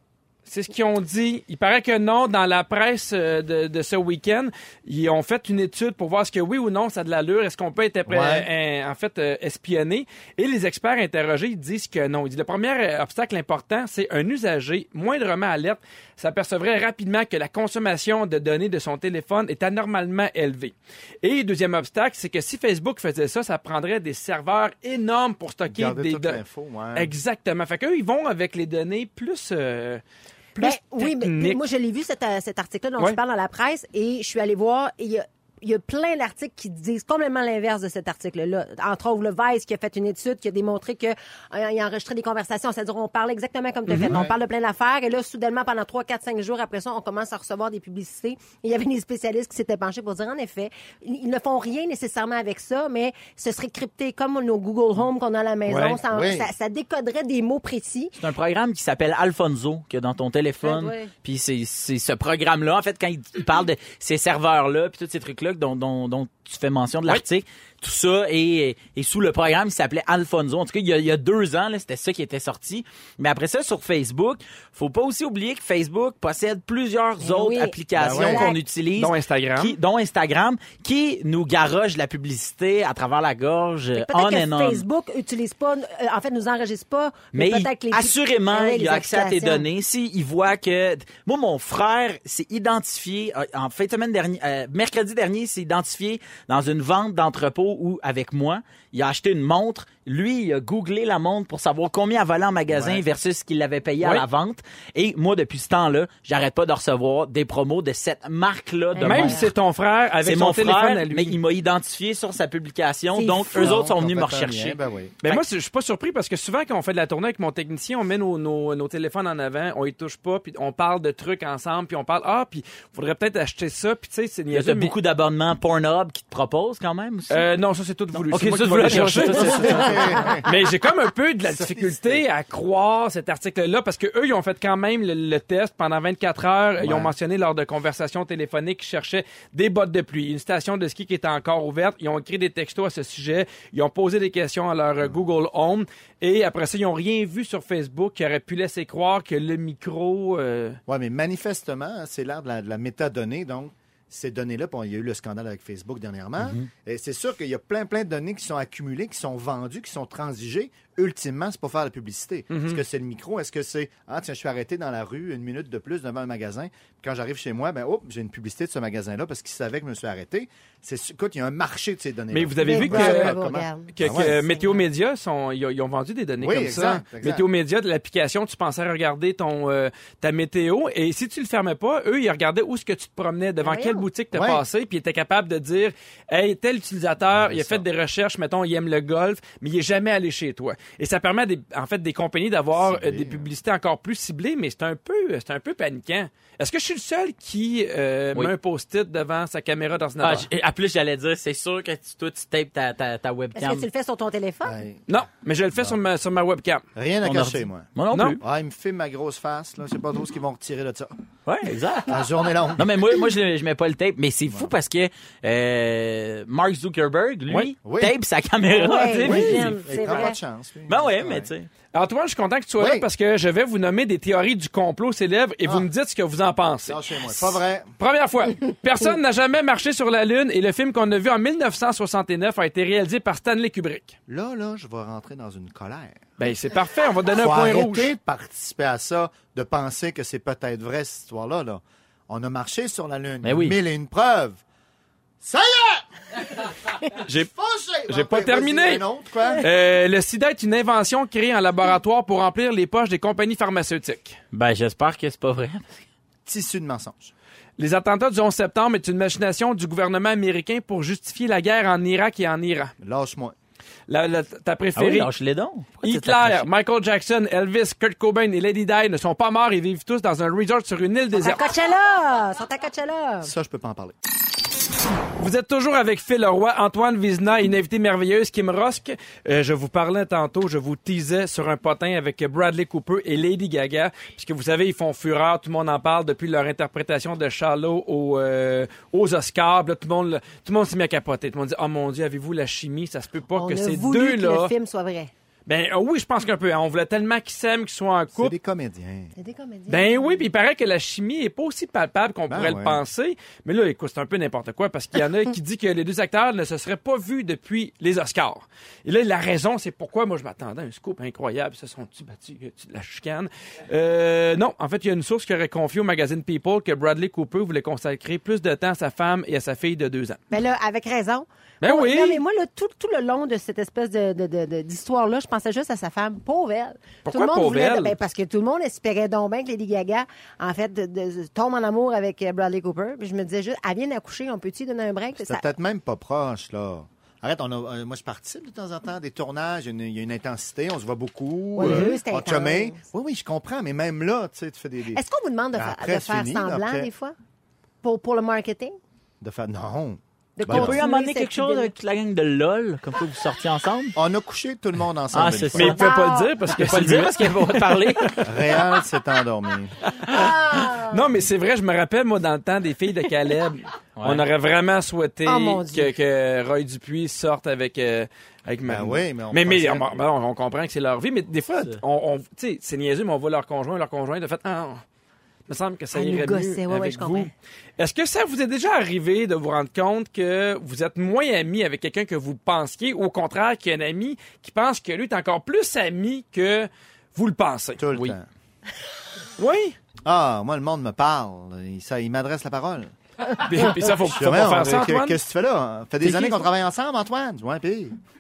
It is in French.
C'est ce qu'ils ont dit. Il paraît que non, dans la presse euh, de, de ce week-end, ils ont fait une étude pour voir ce que oui ou non, ça a de l'allure, est-ce qu'on peut être euh, Ouais. euh, en fait euh, espionné. Et les experts interrogés ils disent que non. Ils disent le premier euh, obstacle important, c'est un usager moindrement alerte s'apercevrait rapidement que la consommation de données de son téléphone est anormalement élevée. Et deuxième obstacle, c'est que si Facebook faisait ça, ça prendrait des serveurs énormes pour stocker Garder des toute données. l'info, ouais. Exactement. Fait qu'eux, ils vont avec les données plus. euh, plus Ben, oui, mais techniques. moi, je l'ai vu, cet, euh, cet article-là dont Ouais. tu parles dans la presse, et je suis allée voir, et il y a, il y a plein d'articles qui disent complètement l'inverse de cet article-là. Entre autres, le Vice qui a fait une étude qui a démontré que euh, il a enregistré des conversations, c'est-à-dire on parle exactement comme tu as Mhm. fait, on parle de plein d'affaires, et là, soudainement, pendant 3, 4, 5 jours après ça, on commence à recevoir des publicités. Et il y avait des spécialistes qui s'étaient penchés pour dire, en effet, ils ils ne font rien nécessairement avec ça, mais ce serait crypté comme nos Google Home qu'on a à la maison, Ouais. ça, Oui. ça- ça décoderait des mots précis. C'est un programme qui s'appelle Alfonso, que dans ton téléphone. Ah, ouais. Puis c'est c'est ce programme-là, en fait, quand il il parle de ces serveurs-là, puis tous ces trucs-là dont, dont, dont tu fais mention de l'article. Tout ça est, est sous le programme qui s'appelait Alfonso. En tout cas, il y a, il y a deux ans, là, c'était ça qui était sorti. Mais après ça, sur Facebook, faut pas aussi oublier que Facebook possède plusieurs autres Eh oui. applications Ben ouais. qu'on utilise. Dont Instagram. Qui, dont Instagram, qui nous garoge la publicité à travers la gorge, euh, Peut-être on que and on. Facebook utilise pas, euh, en fait, nous enregistre pas, Mais mais, il- peut-être que les assurément, avec il les a accès à tes applications. données. Si il voit que moi, mon frère s'est identifié euh, en fin de semaine dernière, euh, mercredi dernier, il s'est identifié dans une vente d'entrepôt où avec moi, il a acheté une montre. Lui, il a googlé la montre pour savoir combien elle valait en magasin versus ce qu'il avait payé à Ouais. la vente. Et moi, depuis ce temps-là, j'arrête pas de recevoir des promos de cette marque-là Eh de Même montre. si c'est ton frère avec C'est son mon téléphone frère, à lui. mais il m'a identifié sur sa publication, C'est donc fou. eux autres sont venus me Complètement rechercher. bien, Ben oui. Ben moi, c'est- je suis pas surpris parce que souvent, quand on fait de la tournée avec mon technicien, on met nos, nos, nos téléphones en avant, on y touche pas, puis on parle de trucs ensemble, puis on parle, ah, puis faudrait peut-être acheter ça, puis tu sais, c'est Il y a niaiseux, mais- beaucoup d'abonnements Pornhub qui te proposent quand même aussi. Euh, non, ça c'est tout voulu. Ok, C'est moi ça, qui tu vais l'as le chercher. cherché, ça, Mais j'ai comme un peu de la difficulté à croire cet article-là parce que eux, ils ont fait quand même le, le test pendant 24 heures. Ils ont mentionné lors de conversations téléphoniques qu'ils cherchaient des bottes de pluie, une station de ski qui était encore ouverte. Ils ont écrit des textos à ce sujet. Ils ont posé des questions à leur euh, Google Home et après ça, ils ont rien vu sur Facebook qui aurait pu laisser croire que le micro. euh, Oui, mais manifestement, c'est l'ère de la, de la métadonnée. Donc, ces données-là, bon, il y a eu le scandale avec Facebook dernièrement. Mhm. Et c'est sûr qu'il y a plein, plein de données qui sont accumulées, qui sont vendues, qui sont transigées. Ultimement, c'est pour faire de la publicité. Mhm. Est-ce que c'est le micro? Est-ce que c'est Ah, tiens, je suis arrêté dans la rue une minute de plus devant un magasin. Puis quand j'arrive chez moi, ben, oh, j'ai une publicité de ce magasin-là parce qu'ils savaient que je me suis arrêté. C'est sûr- Écoute, il y a un marché de ces données-là. Mais vous avez Mais vu que, bravo, euh, bravo, comment- regarde. que, Ah ouais. que Météo Média sont ils, ont- ils ont vendu des données Oui, comme exact, ça. exact. Météo Média de l'application, tu pensais regarder ton euh, ta météo et si tu le fermais pas, eux ils regardaient où est-ce que tu te promenais, devant Voyons. quelle boutique tu Ouais. passé, puis ils étaient capables de dire hey, tel utilisateur, Ouais, il a ça. fait des recherches, mettons il aime le golf, mais il est jamais allé chez toi. Et ça permet à des, en fait des compagnies d'avoir Ciblé, euh, des hein. publicités encore plus ciblées, mais c'est un peu c'est un peu paniquant. Est-ce que je suis le seul qui euh, Oui. met un post-it devant sa caméra Ah, d'ordinateur j- à plus, j'allais dire, c'est sûr que tu, toi, tu tapes ta, ta, ta Est-ce webcam. que tu le fais sur ton téléphone? Ben, Non, mais je le fais sur ma sur ma webcam. rien à Mon cacher, ordi. moi. Moi non, Non. plus. Ah, ils me filment ma grosse face. Là. Je sais pas trop ce qu'ils vont retirer de ça. Ouais, exact. La journée longue. Non, mais moi, moi je, je mets pas le tape, mais c'est fou parce que euh, Mark Zuckerberg, lui, Oui, oui. tape sa caméra. Ouais, tu sais, oui. puis- j'aime, Il c'est prend vrai. pas de chance. lui. Ben ouais, mais tu sais. Antoine, je suis content que tu sois Oui. Ah. là parce que je vais vous nommer des théories du complot célèbres et vous me dites ce que vous en pensez. Non, chez moi. Pas vrai. Première fois, personne n'a jamais marché sur la Lune et le film qu'on a vu en 1969 a été réalisé par Stanley Kubrick. Là, là, je vais rentrer dans une colère. Ben, c'est parfait, on va donner un Faut point arrêter rouge. de participer à ça, de penser que c'est peut-être vrai, cette histoire-là. Là. On a marché sur la Lune. Mais oui. Mille et une preuves. Ça y J'ai- est! Fâché! j'ai Bon, pas ben, terminé. vas-y, un autre, quoi. Euh, le sida est une invention créée en laboratoire pour remplir les poches des compagnies pharmaceutiques. Ben, j'espère que c'est pas vrai. Tissu de mensonge. Les attentats du 11 septembre est une machination du gouvernement américain pour justifier la guerre en Irak et en Iran. Lâche-moi. La, la- ta Ah oui, préférée, lâche-les donc. Pourquoi tu te la Hitler, caches? Michael Jackson, Elvis, Kurt Cobain et Lady Di ne sont pas morts et vivent tous dans un resort sur une île Sont à déserte. Coachella! Sont à Coachella! Ça, je peux pas en parler. Vous êtes toujours avec Phil Leroy, Antoine Vizna, une invitée merveilleuse, Kim Rosk. Euh, je vous parlais tantôt, je vous teasais sur un potin avec Bradley Cooper et Lady Gaga, puisque vous savez, ils font fureur, tout le monde en parle depuis leur interprétation de Shallow au, euh, aux Oscars. Puis là, tout le monde, tout le monde s'est mis à capoter. Tout le monde dit, oh mon Dieu, avez-vous la chimie? Ça se peut pas On que a ces voulu que deux-là... le film soit vrai. Ben euh, oui, je pense qu'un peu. hein. On voulait tellement qu'ils s'aiment, qu'ils soient en C'est couple. des comédiens. C'est des comédiens. Ben oui, puis il paraît que la chimie est pas aussi palpable qu'on Ben pourrait le ouais. penser. Mais là, écoute, c'est un peu n'importe quoi parce qu'il y en a qui dit que les deux acteurs ne se seraient pas vus depuis les Oscars. Et là, la raison, c'est pourquoi moi je m'attendais à un scoop incroyable. Ils Se sont-tu battus, Y a-tu de la chicane? Euh, non, en fait, il y a une source qui aurait confié au magazine People que Bradley Cooper voulait consacrer plus de temps à sa femme et à sa fille de deux ans. Ben là, avec raison. Ben Moi, oui. non, mais moi, là, tout, tout le long de cette espèce de, de- de- de- d'histoire-là, je pensais juste à sa femme, pauvre elle. Pourquoi tout le monde pauvre voulait, elle? ben, parce que tout le monde espérait donc bien que Lady Gaga, en fait, de- de- tombe en amour avec euh, Bradley Cooper. Puis je me disais juste, elle vient d'accoucher, on peut-tu lui donner un break? C'est peut-être même pas proche, là. Arrête, on a- euh, moi, je participe de temps en temps à des tournages. Il y a une- il y a une intensité, on se voit beaucoup. Ouais, le jeu, c'est on intense. chumait. Oui, oui, je comprends, mais même là, tu sais, tu fais des. des- Est-ce qu'on vous demande de, fa- Après, de faire c'est fini, semblant après. des fois? Pour, pour le marketing? de faire. Non. De Bon. Ben, On peut continuer y amener cette quelque chose idée-là. avec la gang de LOL, comme quoi vous sortiez ensemble? On a couché tout le monde ensemble. Ah, une c'est ça. fois. Mais il peut pas Ah. le dire parce que Faut pas le c'est dire lui. parce qu'elle va parler. Réal s'est endormi. Ah. Non, mais c'est vrai, je me rappelle, moi, dans le temps des filles de Caleb, on aurait vraiment souhaité Oh, mon Dieu. que, que Roy Dupuis sorte avec, euh, avec ma- Ben oui, mais on mais, mais, pensait- on, ben, on- on comprend que c'est leur vie, mais des fois, on, on- tu sais, c'est niaiseux, mais on voit leur conjoint, leur conjoint, de fait, ah, on- il me semble que ça Elle nous irait gossait, mieux Ah, ouais, ouais, avec je vous. comprends. Est-ce que ça vous est déjà arrivé de vous rendre compte que vous êtes moins ami avec quelqu'un que vous pensiez, ou au contraire, qu'il y a un ami qui pense que lui est encore plus ami que vous le pensez? Tout le oui. temps. Oui. Ah, moi, le monde me parle. Il, ça- il m'adresse la parole. Puis puis ça, faut, faut Comment, pas on- faire ça, que- Antoine. Qu'est-ce que tu fais là? Ça fait T'es des qui, années qu'on toi? travaille ensemble, Antoine. Ouais, puis.